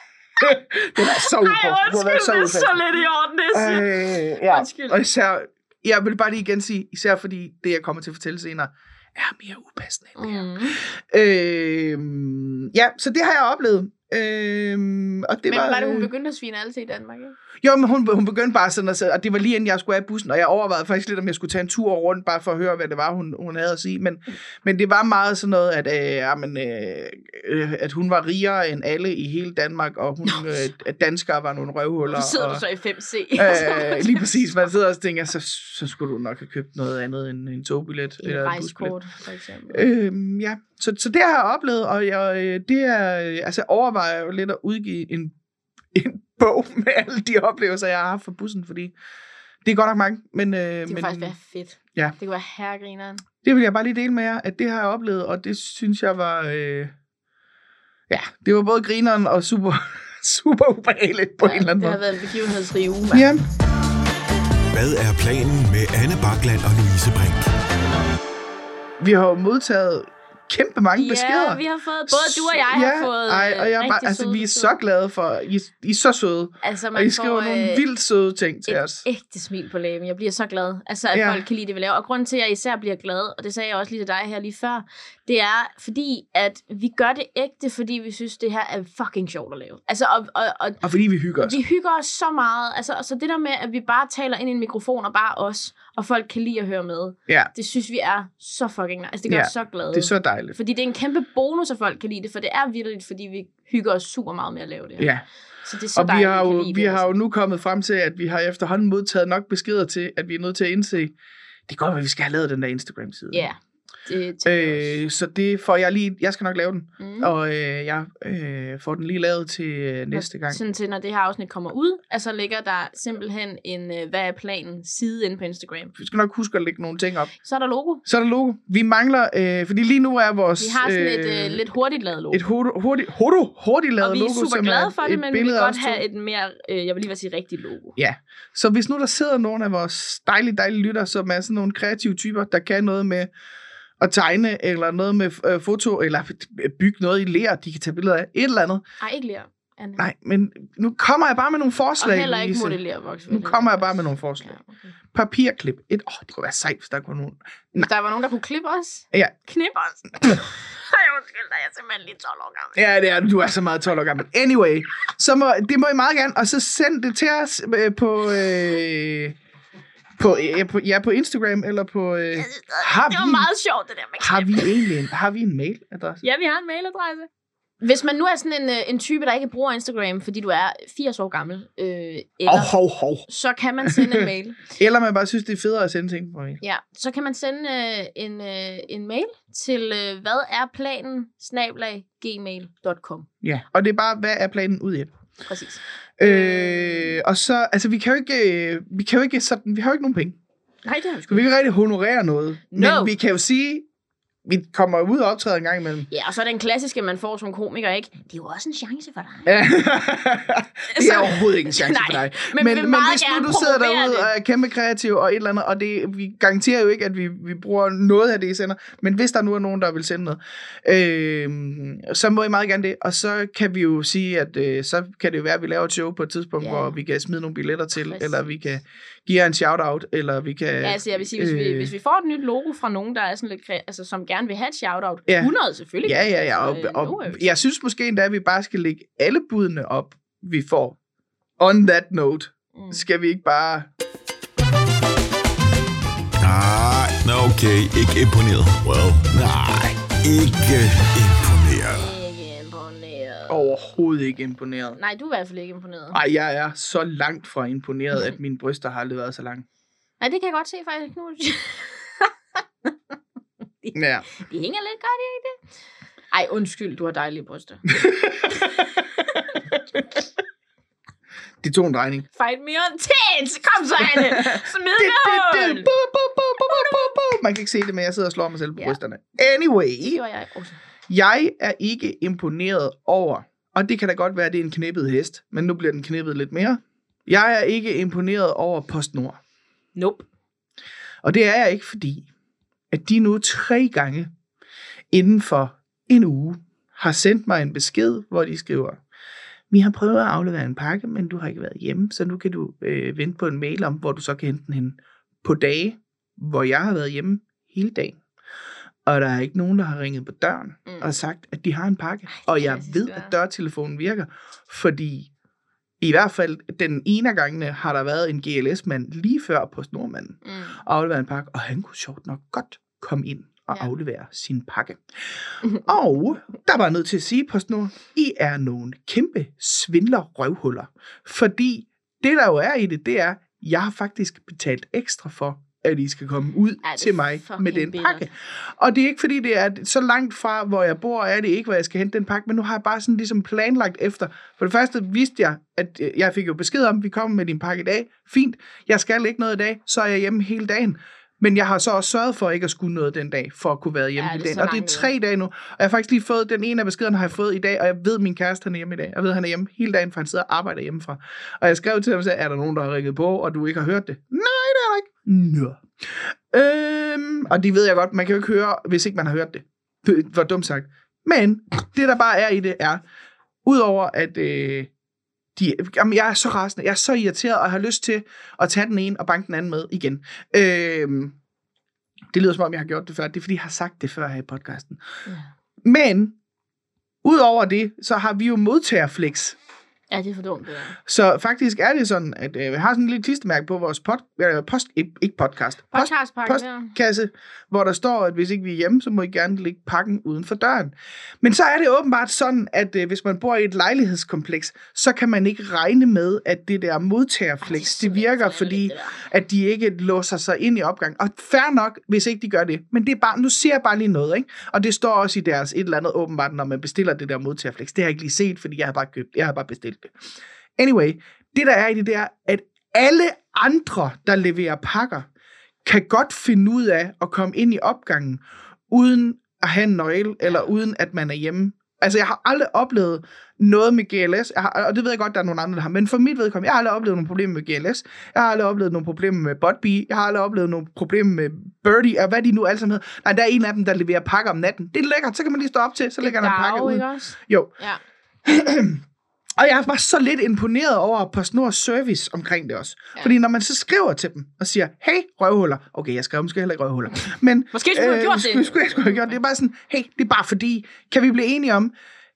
Det var så Ej, upassende. Det var undskyld, så det er så upassende. lidt i orden, det siger. Øh, ja. Undskyld. Og især, jeg vil bare lige igen sige, især fordi det, jeg kommer til at fortælle senere, er mere upassende. end det her. Mm. Øh, ja, så det har jeg oplevet. Øh, og det Men var, var det, hun øh, begyndte at svine alle til i Danmark, ikke? Jo, men hun, hun begyndte bare sådan at sige, og det var lige inden jeg skulle af bussen, og jeg overvejede faktisk lidt, om jeg skulle tage en tur rundt, bare for at høre, hvad det var, hun, hun havde at sige. Men, men det var meget sådan noget, at, øh, jamen, øh, øh, at hun var rigere end alle i hele Danmark, og hun, Nå. øh, at danskere var nogle røvhuller. Nu sidder og, du så i 5C. Øh, lige præcis. Man sidder også og tænker, så, så skulle du nok have købt noget andet end en togbillet. En eller en busbillet. rejskort, for eksempel. Øhm, ja, så, så det har jeg oplevet, og jeg, øh, det er, øh, altså, jeg overvejer jo lidt at udgive en, en bog med alle de oplevelser, jeg har haft fra bussen, fordi det er godt nok mange, men, øh, det kunne men faktisk være fedt. Ja. Det kunne være herregrineren. det vil jeg bare lige dele med jer, at det har jeg oplevet, og det synes jeg var, øh, ja, det var både grineren og super, super ubehageligt på ja, en eller anden det måde. har været en begivenhedsrig uge, mand. Ja, Hvad er planen med Anne Bakland og Louise Brink? vi har jo modtaget kæmpe mange beskeder. Ja, vi har fået, både du og jeg ja, har fået øh, ej, og jeg er rigtig bare, altså, søde vi er beskeder. så glade for, I, I er så søde, altså, man og I skriver får, nogle øh, vildt søde ting til et os. ægte smil på læben. Jeg bliver så glad, altså, at ja. Ja. folk kan lide det, vi laver. Og grunden til, at jeg især bliver glad, og det sagde jeg også lige til dig her lige før, det er fordi, at vi gør det ægte, fordi vi synes, det her er fucking sjovt at lave. Altså, og, og, og Og fordi vi hygger os. vi hygger os så meget. Altså, så det der med, at vi bare taler ind i en mikrofon og bare os, og folk kan lide at høre med. Ja. Det synes vi er så fucking nice. Altså, Det gør Ja, os så glade. Det er så dejligt. Fordi det er en kæmpe bonus, at folk kan lide det, for det er virkelig, fordi vi hygger os super meget med at lave det. Ja, Så det er så og vi dejligt, har, at jo, kan lide vi det. har jo nu kommet frem til, at vi har efterhånden modtaget nok beskeder til, at vi er nødt til at indse, det er godt, at vi skal have lavet den der Instagram-side. Ja, det tænker jeg også. Øh, så det får jeg lige, jeg skal nok lave den, Mm. og øh, jeg øh, får den lige lavet til øh, næste gang. Sådan til, når det her afsnit kommer ud, altså ligger der simpelthen en, øh, hvad er planen, side inde på Instagram. Vi skal nok huske at lægge nogle ting op. Så er der logo. Så er der logo. Vi mangler, øh, fordi lige nu er vores... Vi har sådan et øh, lidt hurtigt lavet logo. et hurtigt, hurtigt, hurtigt, hurtigt lavet og vi logo, er super som glade et- for det, et men vi vil billede af godt os to. have et mere, øh, jeg vil lige vil sige, rigtigt logo. Så hvis nu der sidder nogle af vores dejlige, dejlige lytter, som er sådan nogle kreative typer, der kan noget med at tegne, eller noget med øh, foto, eller bygge noget i ler, de kan tage billeder af, et eller andet. Ej, ikke lære. Anna. Nej, men nu kommer jeg bare med nogle og forslag, heller ikke Louise. modellere voks. Nu kommer jeg bare med nogle forslag. Ja, okay. Papirklip. Et, åh, det kunne være sejt, hvis der kunne nogen. Hvis Der var nogen, der kunne klippe os. Ja. Knippe os. Ej, undskyld dig, jeg er simpelthen lige 12 år gammel. Ja, det er du. Du er så meget 12 år gammel. Anyway, så må, det må I meget gerne. Og så send det til os øh, på... Øh, på, øh, på, ja, på Instagram eller på... Øh, Jeg synes stadig, har, Det var vi, meget sjovt, det der med har vi egentlig en, har vi en mailadresse? Ja, vi har en mailadresse. Hvis man nu er sådan en, øh, en type, der ikke bruger Instagram, fordi du er 80 år gammel, øh, eller, Hov, hov, hov. så kan man sende en mail. Eller man bare synes, det er federe at sende ting på mail. Ja, så kan man sende øh, en, øh, en mail til øh, hvad er planen gmail.com. Ja. Og det er bare, hvad er planen ud i det? Præcis. Øh, og så, altså vi kan jo ikke, øh, vi kan jo ikke sådan, vi har jo ikke nogen penge. Nej, det har vi sgu Så vi kan ikke rigtig honorere noget. No. Men vi kan jo sige, vi kommer jo ud og optræder en gang imellem. Ja, og så er den klassiske, man får som komiker, ikke? Det er jo også en chance for dig. Ja. det er Så- overhovedet ikke en chance for Nej, dig. men vi vil meget hvis gerne nu du sidder promovere derude det. og er kæmpe kreativ og et eller andet, og det, vi garanterer jo ikke, at vi, vi bruger noget af det, I sender, men hvis der nu er nogen, der vil sende noget, øh, så må I meget gerne det, og så kan vi jo sige, at øh, så kan det jo være, at vi laver et show på et tidspunkt, Ja. hvor vi kan smide nogle billetter til, Præcis. eller vi kan give jer en shout-out, eller vi kan... Ja, altså jeg vil sige, hvis, vi, øh, hvis vi får et nyt logo fra nogen, der er sådan lidt, kre- altså, som gerne vil have et shout-out, Ja. 100 selvfølgelig. Ja, ja, ja. Og, Altså, øh, og no worries. jeg synes måske endda, at vi bare skal lægge alle budene op, vi får. On that note, Mm. skal vi ikke bare... Nej, nå okay, ikke imponeret. Well, nej, ikke imponeret. Ikke imponeret. Overhovedet ikke imponeret. Nej, du er i hvert fald ikke imponeret. Ej, jeg er så langt fra imponeret, at mine bryster har aldrig været så lange. Nej, det kan jeg godt se faktisk nu. Ja. De hænger lidt godt, ikke det? Ej, undskyld, du har dejlige bryster. De tog en drejning. Fight me on tits! Kom så, Anne! Smid Det, det, det. det, Bu, bu, bu, bu, bu, bu, bu. Man kan ikke se det, men jeg sidder og slår mig selv på Ja. brysterne. Anyway, det gjorde jeg også. jeg er ikke imponeret over, og det kan da godt være, at det er en knippet hest, men nu bliver den knippet lidt mere. Jeg er ikke imponeret over PostNord. Nope. Og det er jeg ikke, fordi at de nu tre gange inden for en uge har sendt mig en besked, hvor de skriver, vi har prøvet at aflevere en pakke, men du har ikke været hjemme, så nu kan du øh, vente på en mail om, hvor du så kan hente den hen på dage, hvor jeg har været hjemme hele dagen. Og der er ikke nogen, der har ringet på døren Mm. og sagt, at de har en pakke. Og jeg klassisk, ved, hva'? at dørtelefonen virker, fordi i hvert fald den ene af gangene har der været en GLS-mand lige før på snormanden Mm. og aflevere en pakke, og han kunne sjovt nok godt komme ind og Ja. ja. aflevere sin pakke. og der var jeg nødt til at sige på snor, I er nogle kæmpe svindler røvhuller, fordi det der jo er i det, det er, jeg har faktisk betalt ekstra for, at I skal komme ud Ej, det er Ej, til mig med fucking den bittert. pakke. Og det er ikke fordi, det er så langt fra, hvor jeg bor, er det ikke, hvor jeg skal hente den pakke, men nu har jeg bare sådan ligesom planlagt efter. For det første vidste jeg, at øh, jeg fik jo besked om, at vi kommer med din pakke i dag. Fint, jeg skal ikke noget i dag, så er jeg hjemme hele dagen. Men jeg har så også sørget for ikke at skulle noget den dag, for at kunne være hjemme Ja, ja, det er i dagen. så Og det er langt tre dage nu. Og jeg har faktisk lige fået, den ene af beskederne har jeg fået i dag, og jeg ved, min kæreste han er hjemme i dag. Jeg ved, han er hjemme hele dagen, for han sidder og arbejder hjemmefra. Og jeg skrev til ham og sagde, er der nogen, der har ringet på, og du ikke har hørt det? Nej, det er der ikke. Nå. Øhm, og det ved jeg godt, man kan jo ikke høre, hvis ikke man har hørt det. Det var dumt sagt. Men det, der bare er i det, er, udover at øh, de, jamen, jeg er så rasende, jeg er så irriteret, og jeg har lyst til at tage den ene og banke den anden med igen. Øhm, det lyder som om, jeg har gjort det før. Det er, fordi jeg har sagt det før her i podcasten. Ja. Men, udover det, så har vi jo modtagerflex Ja, det er for dumt, det der. Så faktisk er det sådan, at øh, vi har sådan en lille klistermærke på vores pod, øh, post, ikke ikke podcast, post, Podcastpakken post- der. kasse, hvor der står, at hvis ikke vi er hjemme, så må I gerne lægge pakken uden for døren. Men så er det åbenbart sådan, at øh, hvis man bor i et lejlighedskompleks, så kan man ikke regne med, at det der modtagerflex, det virker, fordi at de ikke låser sig ind i opgang. Og fair nok, hvis ikke de gør det. Men det er bare, nu ser jeg bare lige noget, ikke? Og det står også i deres et eller andet åbenbart, når man bestiller det der modtagerflex. Det har jeg ikke lige set, fordi jeg har bare købt, jeg har bare bestilt det. Anyway, det der er i det, det er, at alle andre, der leverer pakker, kan godt finde ud af at komme ind i opgangen, uden at have en nøgle, eller uden at man er hjemme. Altså, jeg har aldrig oplevet noget med GLS, jeg har, og det ved jeg godt, der er nogle andre, der har, men for mit vedkommende, jeg har aldrig oplevet nogle problemer med GLS, jeg har aldrig oplevet nogle problemer med Botby, jeg har aldrig oplevet nogle problemer med Birdie, og hvad de nu alle sammen hedder. Nej, der er en af dem, der leverer pakker om natten. Det er lækkert, så kan man lige stå op til, så lægger han en pakke ud. ikke også? Jo, Ja. og jeg var så lidt imponeret over PostNords service omkring det også. Ja. Ja. Fordi når man så skriver til dem og siger, hey, røvhuller. Okay, jeg skrev måske heller ikke røvhuller. Men, øh, Måske skulle du have gjort det. Skulle, skulle, jeg skulle have gjort det. Det er bare sådan, hey, det er bare fordi, kan vi blive enige om,